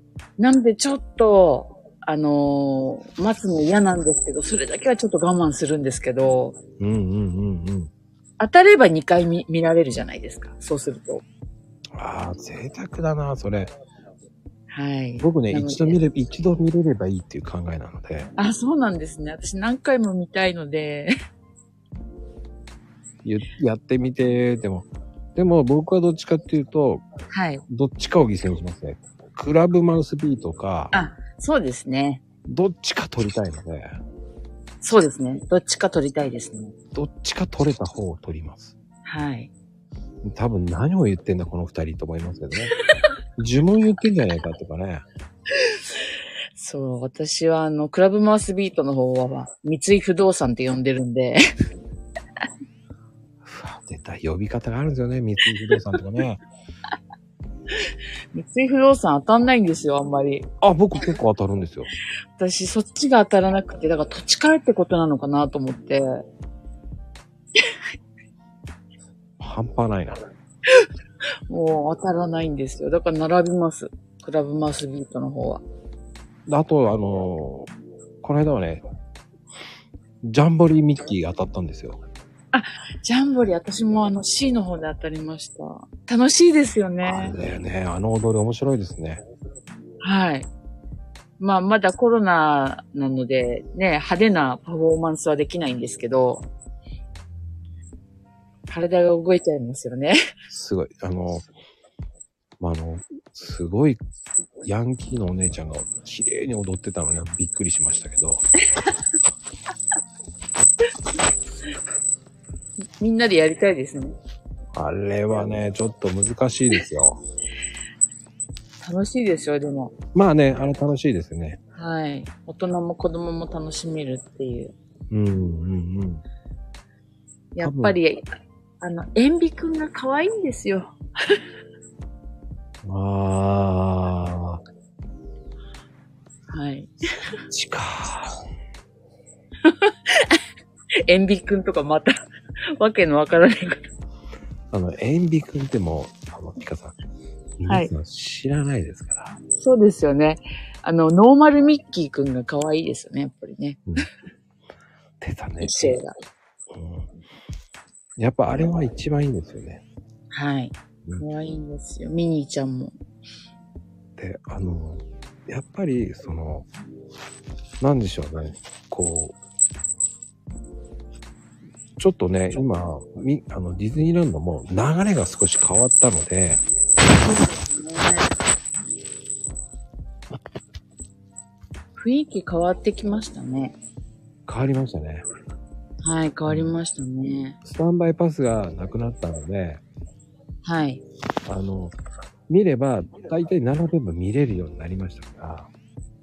なんでちょっと、あのー待つの嫌なんですけど、それだけはちょっと我慢するんですけど、うんうんうんうん。当たれば2回見見られるじゃないですか。そうすると。ああ、贅沢だな、それ。はい。僕ね、なので一度見れ、一度見れればいいっていう考えなので、あ、そうなんですね。私何回も見たいので。ゆやってみて、でも、でも僕はどっちかっていうと、はい。どっちかを犠牲にしますね。クラブマウスビーとか、あそうですね。どっちか取りたいので、そうですね。どっちか撮りたいですね。どっちか取れた方を取ります。はい。多分何を言ってんだこの二人と思いますけどね。 呪文言ってんじゃないかとかね。そう、私はあの、クラブマウスビートの方は、三井不動産って呼んでるんで、 うわ絶対呼び方があるんですよね。三井不動産とかね。三井不動産当たんないんですよ、あんまり。あ、僕結構当たるんですよ。私、そっちが当たらなくて、だから土地買えってことなのかなと思って。半端ないな。もう当たらないんですよ。だから並びます。クラブマウスビートの方は。あと、あのーこの間はね、ジャンボリーミッキーが当たったんですよ。ジャンボリー、私もあの C の方で当たりました。楽しいですよあれね。だよね。あの踊り面白いですね。はい。まあ、まだコロナなので、ね、派手なパフォーマンスはできないんですけど、体が動いちゃいますよね。 すごい。あの、まあ、あの、すごい、ヤンキーのお姉ちゃんが綺麗に踊ってたのにびっくりしましたけど、みんなでやりたいですね。あれはね、ちょっと難しいですよ。楽しいですよ、でも。 まあね、あの楽しいですよね。はい。大人も子供も楽しめるっていう。うんうんうん。やっぱり、あの、塩ビくんが可愛いんですよ。あー、 はい。ちか塩ビくんとかまた、 わけのわからないこと。あの、塩ビ君ってもう、あの、ピカさん、は皆いさん知らないですから。そうですよね。あの、ノーマルミッキーくんが可愛いですよね、やっぱりね。出たね。姿勢が。うんやっぱあれは一番いいんですよね。はい。可愛いんですよ。ミニーちゃんも。で、あの、やっぱり、その、なんでしょうね。こう、ちょっとね、今、みあのディズニーランドも流れが少し変わったので、雰囲気変わってきましたね。変わりましたね。はい、変わりましたね。スタンバイパスがなくなったので、はい。あの、見れば、大体並べば見れるようになりましたか